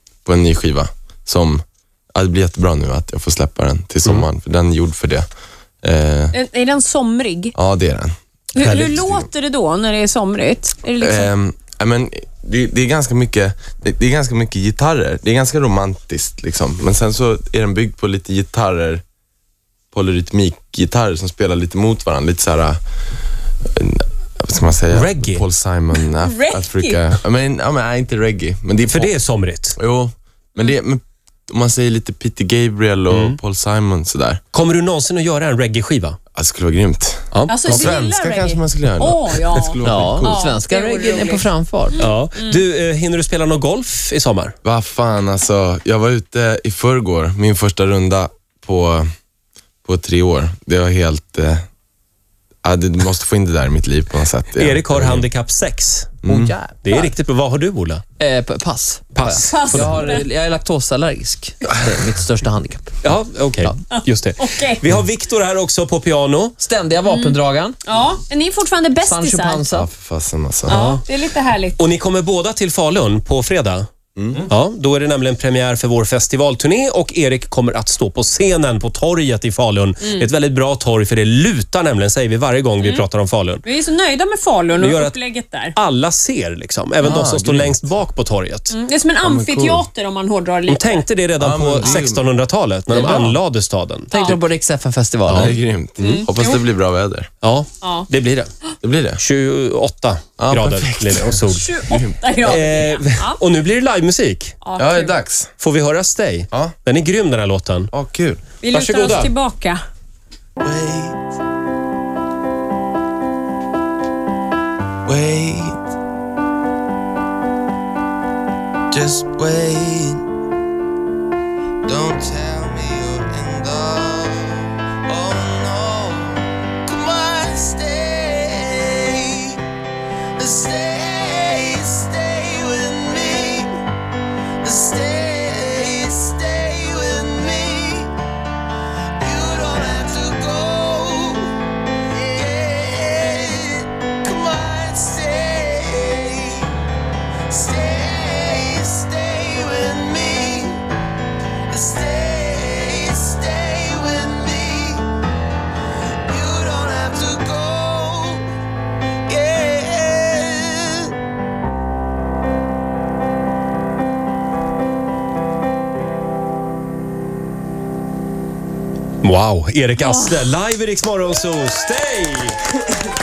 på en ny skiva. Som, ja, det blir jättebra nu att jag får släppa den till sommaren, för den är gjord för det. Eh, Är- Är den somrig? ja, det är den. Hur, hur Härligt. låter det då när det är somrigt? Är det liksom, Ehm, ja, men det, det, är ganska mycket, det, det är ganska mycket gitarrer. Det är ganska romantiskt, liksom. men sen så är den byggd på lite gitarrer, polyrytmikgitarrer som spelar lite mot varandra. Lite så här, eh, vad ska man säga? Reggae. Paul Simon, Af- Reggae. Africa. Ja, men, ja, men, nej, inte reggae, men det är För pop. det Mm. är somrigt. Jo, men det men, om man säger lite Peter Gabriel och Mm. Paul Simon sådär. Kommer du någonsin att göra en reggae-skiva? Ja, Det skulle vara grymt. Ja. alltså, På du gillar svenska reggae? kanske man skulle göra något. Åh, ja. Det skulle vara Ja, skitcoolt. svenska Ja, det vore reggae är på roligt. framfart. Ja. Du, eh, hinner du spela någon golf i sommar? Vad fan alltså. Jag var ute i förrgår, min första runda på, på tre år. Det var helt... Eh, ja, du måste få in det där i mitt liv på något sätt. Erik har handikapp 6. Oh, Det är riktigt bra. Vad har du, Ola? Eh, p- pass. Pass. Pass. Jag, har, eh, jag är laktosallergisk. Det är mitt största handikapp. Ja, okej. Just det. Okej. Vi har Viktor här också på piano. Ständiga vapendragaren. Ja, ni är fortfarande Sancho bästisar. Ja, Panza. för fasen alltså. Ja, det är lite härligt. Och ni kommer båda till Falun på fredag. Ja, då är det nämligen premiär för vår festivalturné och Erik kommer att stå på scenen på torget i Falun. Mm. Det är ett väldigt bra torg för det lutar nämligen, säger vi varje gång vi pratar om Falun. Vi är så nöjda med Falun gör och att- upplägget där. Alla ser liksom, även Ah, de som står längst bak på torget. Mm, Det är som en amfiteater om man hårdrar De lite. tänkte det redan Ja, men på det är ju- 1600-talet när de anlade staden. Tänkte du på Rix Ja, det är FM-festivalen? grymt. Mm. Hoppas det blir bra väder. Ja, Ja. det blir det. Det blir det. 28 Ja, grader perfekt. blir det och sol. Mm. 28 grader. Eh, och nu blir det livemusik. Ja, Ja, det är kul. dags. Får vi höra Stay? Ja. Den är grym den här låten. Ja, kul. Vi lutar varsågoda. oss tillbaka. Wait. Wait. Just wait. Don't tell me you're in love. Oh no. Come on, stay. Stay, stay with me. Stay, stay with me. You don't have to go. Yeah, come on, stay, stay, stay with me. Stay, stay with me. You don't have to go. Yeah. Wow, Erik Asle, live i Rix Morgon Zoo. Stay!